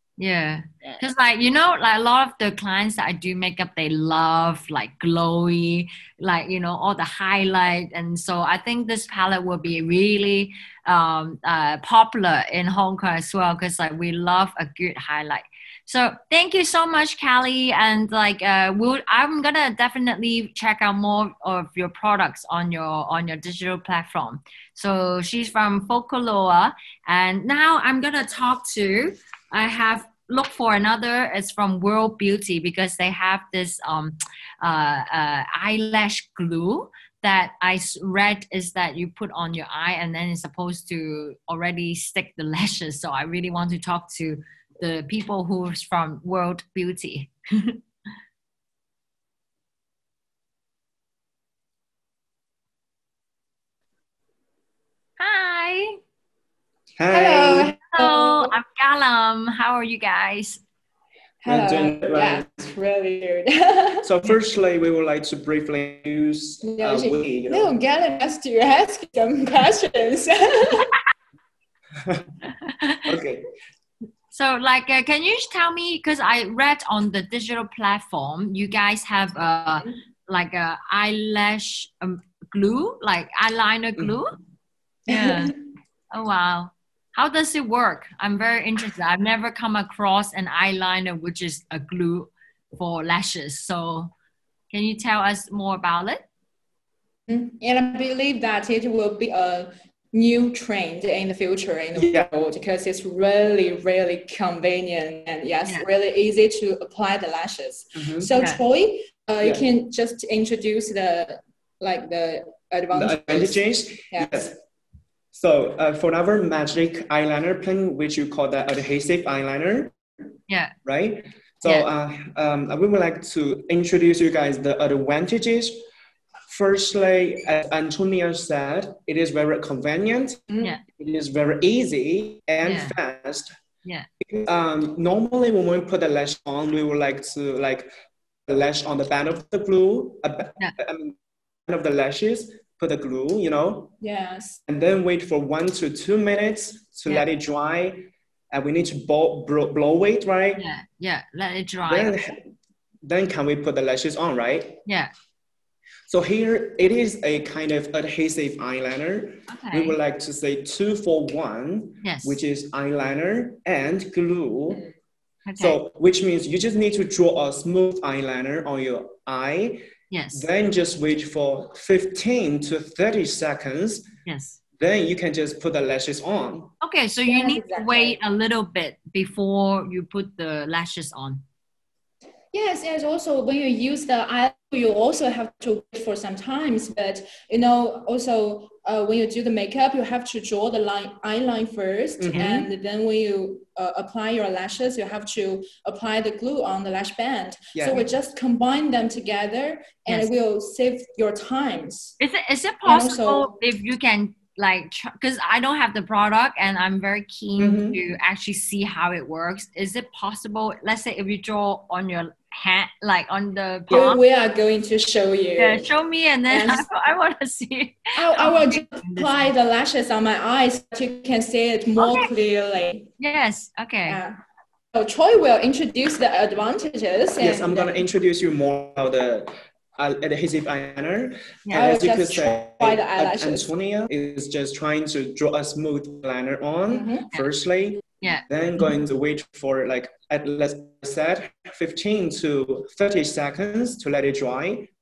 Yeah. Because like you know, like a lot of the clients that I do makeup, they love like glowy, like you know, all the highlight. And so I think this palette will be really um uh popular in Hong Kong as well because like we love a good highlight. So thank you so much, Callie. And like uh we'll I'm gonna definitely check out more of your products on your on your digital platform. So she's from Focallure. And now I'm gonna talk to I have looked for another. It's from World Beauty because they have this um, uh, uh, eyelash glue that I read is that you put on your eye and then it's supposed to already stick the lashes. So I really want to talk to the people who's from World Beauty. Hi. Hi. Hello. Hello, I'm Kalam. How are you guys? Hello. Yeah, it's really good. so, firstly, we would like to briefly use. Uh, we, you know. No, Kalam has to ask some questions. okay. So, like, uh, can you tell me? Because I read on the digital platform, you guys have uh, like a eyelash um, glue, like eyeliner glue. Mm. Yeah. oh wow. How does it work? I'm very interested. I've never come across an eyeliner which is a glue for lashes. So, can you tell us more about it? Mm-hmm. And I believe that it will be a new trend in the future in the yeah. world because it's really, really convenient and yes, yeah. really easy to apply the lashes. Mm-hmm. So, yeah. Troy, uh, you can just introduce the like the advantages. The advantages. Yes. yes. So uh, for our magic eyeliner pen, which you call the adhesive eyeliner. Yeah. Right. So Yeah. uh, um, we would like to introduce you guys the advantages. Firstly, as Antonia said, it is very convenient. Yeah. It is very easy and Yeah. fast. Yeah. Um, normally, when we put the lash on, we would like to like the lash on the band of the glue, ba- Yeah. Band of the lashes, put the glue, you know, Yes. and then wait for one to two minutes to Yeah. let it dry. And we need to blow, blow, it, right? Yeah. Yeah. Let it dry. Then, then can we put the lashes on, right? Yeah. So here it is a kind of adhesive eyeliner. Okay. We would like to say two for one, Yes. which is eyeliner and glue. okay. So, which means you just need to draw a smooth eyeliner on your eye, yes. then just wait for 15 to 30 seconds. Yes. Then you can just put the lashes on. Okay, so you Yes, need to wait a little bit before you put the lashes on. Yes, yes. Also, when you use the eye, you also have to wait for some times. But you know, also uh, when you do the makeup, you have to draw the line eye line 1st Mhm. and then when you uh, apply your lashes, you have to apply the glue on the lash band. Yeah. So we just combine them together, and Yes. it will save your times. Is it is it And also- possible if you can like because I don't have the product and I'm very keen Mhm. to actually see how it works. Is it possible? Let's say if you draw on your hand, like on the palm. we are going to show you. Yeah, show me and then Yes. I, I want to see. I, I will just apply the lashes on my eyes so you can see it more Okay. clearly. Yes. Okay. Yeah. So Troy will introduce the advantages. Yes, I'm gonna introduce you more about the adhesive eyeliner. Yeah. As you could just say, try the eyelashes. Antonia is just trying to draw a smooth liner on Mhm. firstly. Yeah. Then going to wait for like at let's set 15 to 30 seconds to let it dry,